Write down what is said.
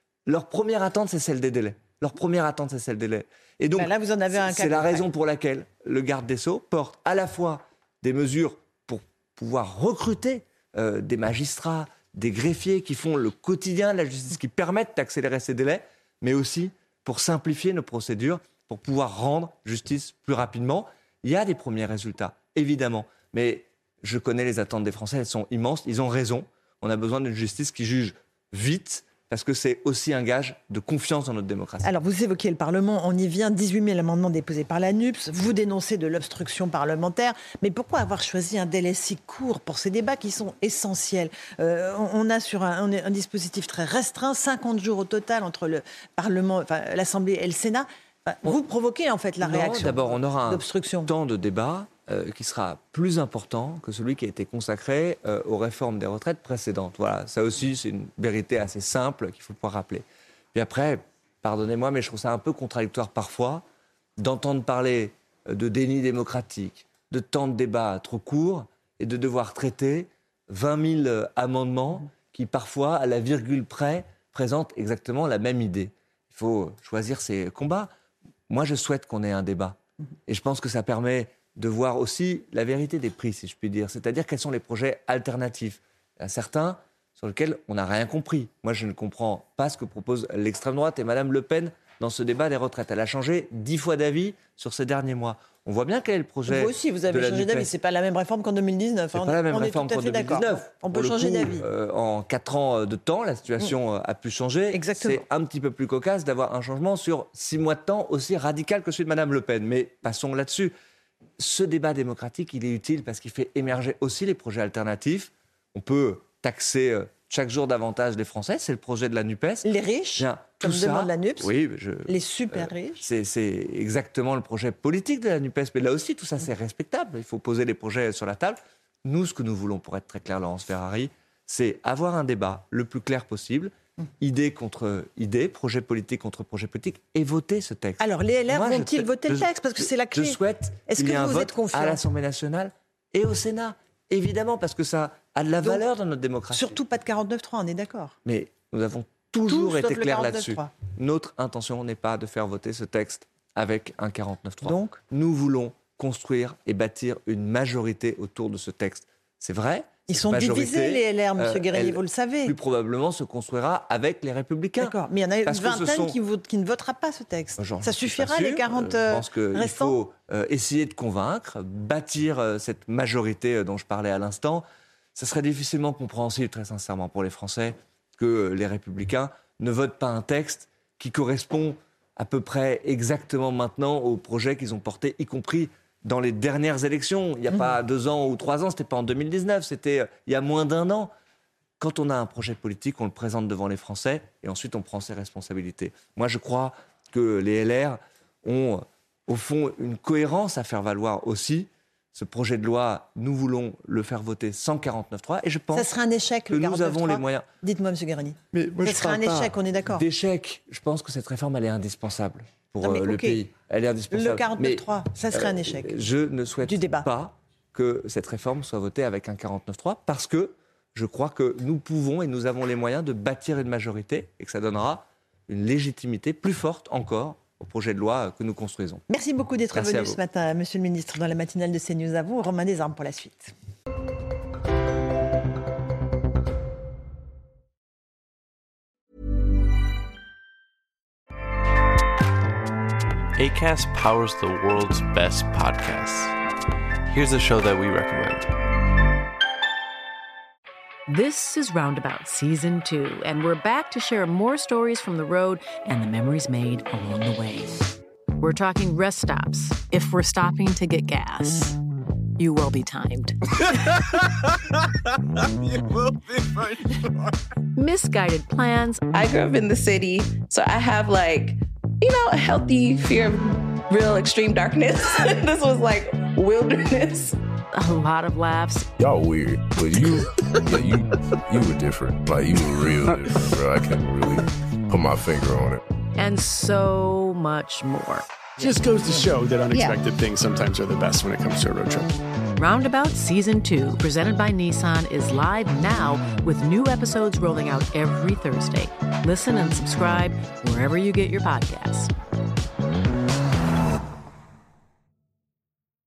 leur première attente, c'est celle des délais. Leur première attente, c'est celle des délais. Et donc, Bah là, vous en avez un c'est la raison pour laquelle le garde des Sceaux porte à la fois des mesures pour pouvoir recruter euh, des magistrats, des greffiers qui font le quotidien de la justice, qui permettent d'accélérer ces délais, mais aussi pour simplifier nos procédures, pour pouvoir rendre justice plus rapidement. Il y a des premiers résultats, évidemment, mais je connais les attentes des Français, elles sont immenses, ils ont raison. On a besoin d'une justice qui juge vite, parce que c'est aussi un gage de confiance dans notre démocratie. Alors, vous évoquez le Parlement, on y vient, 18 000 amendements déposés par la NUPS, vous dénoncez de l'obstruction parlementaire, mais pourquoi avoir choisi un délai si court pour ces débats qui sont essentiels? Euh, on- a sur un, on est- un dispositif très restreint, 50 jours au total entre le Parlement, enfin, l'Assemblée et le Sénat. Enfin, vous provoquez en fait la Non, réaction D'abord, on aura un temps de débat euh, qui sera plus important que celui qui a été consacré euh, aux réformes des retraites précédentes. Voilà, ça aussi, c'est une vérité assez simple qu'il faut pouvoir rappeler. Puis après, pardonnez-moi, mais je trouve ça un peu contradictoire parfois d'entendre parler euh, de déni démocratique, de temps de débat trop court et de devoir traiter 20 000 euh, amendements qui parfois, à la virgule près, présentent exactement la même idée. Il faut choisir ses combats. Moi, je souhaite qu'on ait un débat. Et je pense que ça permet de voir aussi la vérité des prix, si je puis dire. C'est-à-dire quels sont les projets alternatifs. Il y a certains sur lesquels on n'a rien compris. Moi, je ne comprends pas ce que propose l'extrême droite et Madame Le Pen dans ce débat des retraites. Elle a changé dix fois d'avis sur ces derniers mois. On voit bien quel est le projet. Vous aussi, vous avez changé d'avis. C'est pas la même réforme qu'en 2019. C'est hein. pas la même on réforme qu'en à fait d'accord. 2019. On peut changer d'avis. euh, en quatre ans de temps, la situation euh, a pu changer. Exactement. C'est un petit peu plus cocasse d'avoir un changement sur six mois de temps aussi radical que celui de Madame Le Pen. Mais passons là-dessus. Ce débat démocratique, il est utile parce qu'il fait émerger aussi les projets alternatifs. On peut taxer euh, chaque jour davantage les Français. C'est le projet de la Nupes. Les riches, Bien, comme tout ça- demande la NUPS, Oui, je, les super euh, riches. c'est exactement le projet politique de la NUPES. Mais là aussi, tout ça, c'est respectable. Il faut poser les projets sur la table. Nous, ce que nous voulons, pour être très clair, Laurence Ferrari, c'est avoir un débat le plus clair possible, idée contre idée, projet politique contre projet politique, et voter ce texte. Alors, les LR je vont-ils te- voter le je- texte? Parce que c'est la Je clé. souhaite Est-ce qu'il y que ait un vous vote à l'Assemblée nationale et au Sénat. Évidemment, parce que ça a de la Donc, valeur dans notre démocratie. Surtout pas de 49-3, on est d'accord? Mais nous avons toujours été clairs là-dessus. 49.3. Notre intention n'est pas de faire voter ce texte avec un 49.3. Donc? Nous voulons construire et bâtir une majorité autour de ce texte. C'est vrai, Ils sont majorité, divisés, les LR, M. euh, elle, vous le savez. Plus probablement se construira avec les Républicains. D'accord, mais il y en a une vingtaine sont- qui, vote- qui ne votera pas ce texte. Ça suffira, les sûr. 40 Euh, euh, Je pense qu'il faut euh, essayer de convaincre, bâtir euh, cette majorité euh, dont je parlais à l'instant. Ça serait difficilement compréhensible, très sincèrement, pour les Français, que euh, les Républicains ne votent pas un texte qui correspond à peu près exactement maintenant au projet qu'ils ont porté, y compris dans les dernières élections. Il n'y a pas deux ans ou trois ans, c'était pas en 2019, c'était euh, il y a moins d'un an. Quand on a un projet politique, on le présente devant les Français et ensuite on prend ses responsabilités. Moi, je crois que les LR ont, au fond, une cohérence à faire valoir aussi. Ce projet de loi, nous voulons le faire voter sans 49.3 et je pense Ça serait un échec, que le nous avons 49.3. les moyens. Dites-moi, M. Guérini. Mais moi, Ça je serait un échec, on est d'accord. D'échec, je pense que cette réforme, elle est indispensable pour Non, mais euh, le pays. Elle est indispensable. Le 49.3, Mais, ça serait un euh, échec. Je ne souhaite Du débat. pas que cette réforme soit votée avec un 49.3 parce que je crois que nous pouvons et nous avons les moyens de bâtir une majorité et que ça donnera une légitimité plus forte encore au projet de loi que nous construisons. Merci beaucoup d'être venu ce matin, Monsieur le Ministre, dans la matinale de CNews. À vous, Romain Desarmes pour la suite. ACAST powers the world's best podcasts. Here's a show that we recommend. This is Roundabout Season 2, and we're back to share more stories from the road and the memories made along the way. We're talking rest stops, if we're stopping to get gas. You will be timed. you will be for sure. Misguided plans, I grew up in the city, so I have like, you know, a healthy fear of real extreme darkness. this was like wilderness. a lot of laughs, Y'all weird, but you, yeah, you, you were different. Like you were real different, bro. I can't really put my finger on it. and so much more. Just goes to show that unexpected things sometimes are the best when it comes to a road trip. Roundabout Season 2, presented by Nissan, is live now with new episodes rolling out every Thursday. Listen and subscribe wherever you get your podcasts.